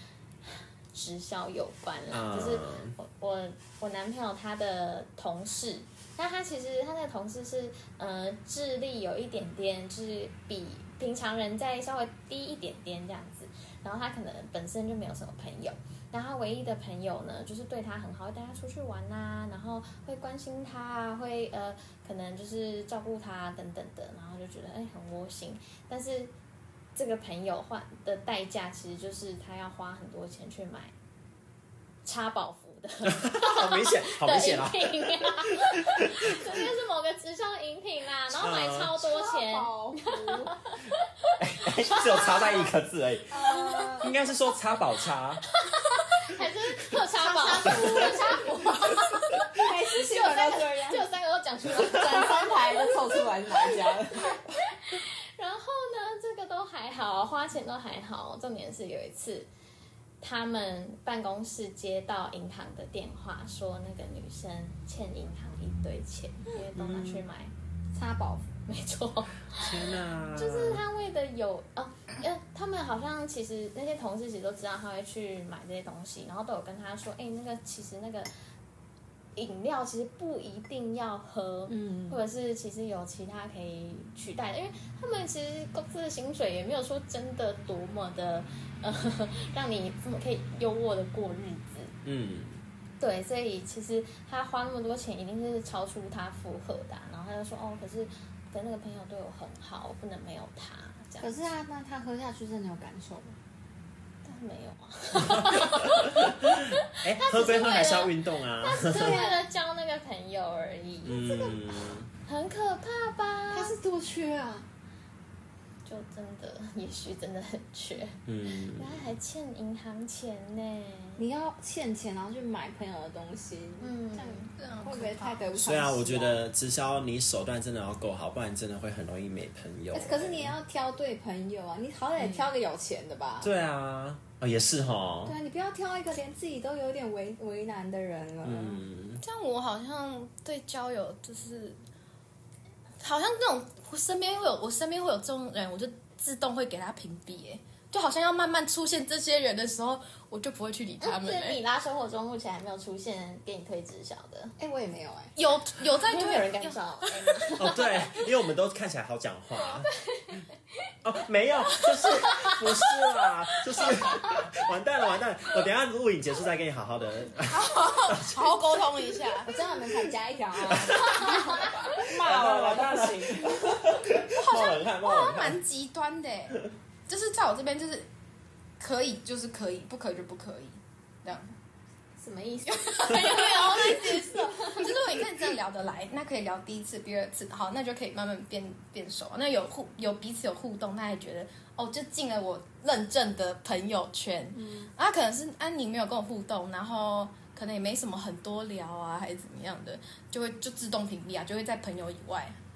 直销有关啦，嗯就是我我我男朋友他的同事。那他其实他的同事是，呃，智力有一点点，就是比平常人再稍微低一点点这样子。然后他可能本身就没有什么朋友，然后他唯一的朋友呢，就是对他很好，会带他出去玩呐、然后会关心他啊，会呃，可能就是照顾他啊等等的，然后就觉得哎、很窝心。但是这个朋友换的代价，其实就是他要花很多钱去买插保服的好明显，好明的显饮啊！品啊， 这就是某个直销饮品啦、然后买嗯超多 钱，只有差那一个字而已，呃应该是说插宝插，还是特插保插嗯特插服，每次新闻都这样就，有三个都讲出来。整三台都凑出来是哪一家的？然后呢，这个都还好，花钱都还好。重点是有一次，他们办公室接到银行的电话，说那个女生欠银行一堆钱，因为都拿去买。插宝没错，天哪！就是他为的有哦，因为他们好像其实那些同事其实都知道他会去买这些东西，然后都有跟他说，哎，那个其实那个饮料其实不一定要喝，嗯或者是其实有其他可以取代的，因为他们其实公司的薪水也没有说真的多么的呃， 让你这么可以优渥的过日子。嗯，对，所以其实他花那么多钱，一定是超出他负荷的啊、然后他就说：“哦，可是可那个朋友对我很好，我不能没有他。”这样可，是他那他喝下去真的有感受吗？但是没有啊，哎、喝归喝还是要运动啊。只是为了交那个朋友而已，嗯，很可怕吧他？是多缺啊！就真的，也许真的很缺，嗯，他还欠银行钱呢。你要欠钱，然后去买朋友的东西，嗯这样会会不会太得不偿失？对啊，我觉。得直销你手段真的要够好，不然真的会很容易没朋友、哎可是你也要挑对朋友啊，你好歹也挑个有钱的吧。对啊，哦也是哈对，啊，你不要挑一个连自己都有点为为难的人啊了。嗯，像我好像对交友就是，好像那种我身边会有我身边会有这种人，我就自动会给他屏蔽、欸。就好像要慢慢出现这些人的时候，我就不会去理他们、是欸 你。啦，生活中目前还没有出现给你推直销的，哎、我也没有哎、有有在因为就没有人敢找 Emma。哦对，因为我们都看起来好讲话。哦，没有，就是不是啦，就是完蛋了，完蛋了！我等一下录影结束再跟你好好的，好好沟通一下。 我知道你们才加一条啊， 骂我完蛋了，冒冷汗，冒我好冷像汗，蛮极端的欸，就是在我这边就是可以就是可以，不可以就不可以，这样。什么意思？没有 在接受， 就是如果你看真的聊得来，那可以聊第一次、第二次，好，那就可以慢慢变变熟。那有互有彼此有互动，那也觉得哦，就进了我认证的朋友圈。嗯，啊，可能是安宁没有跟我互动，然后可能也没什么很多聊啊，还是怎么样的，就会就自动屏蔽啊，就会在朋友以外。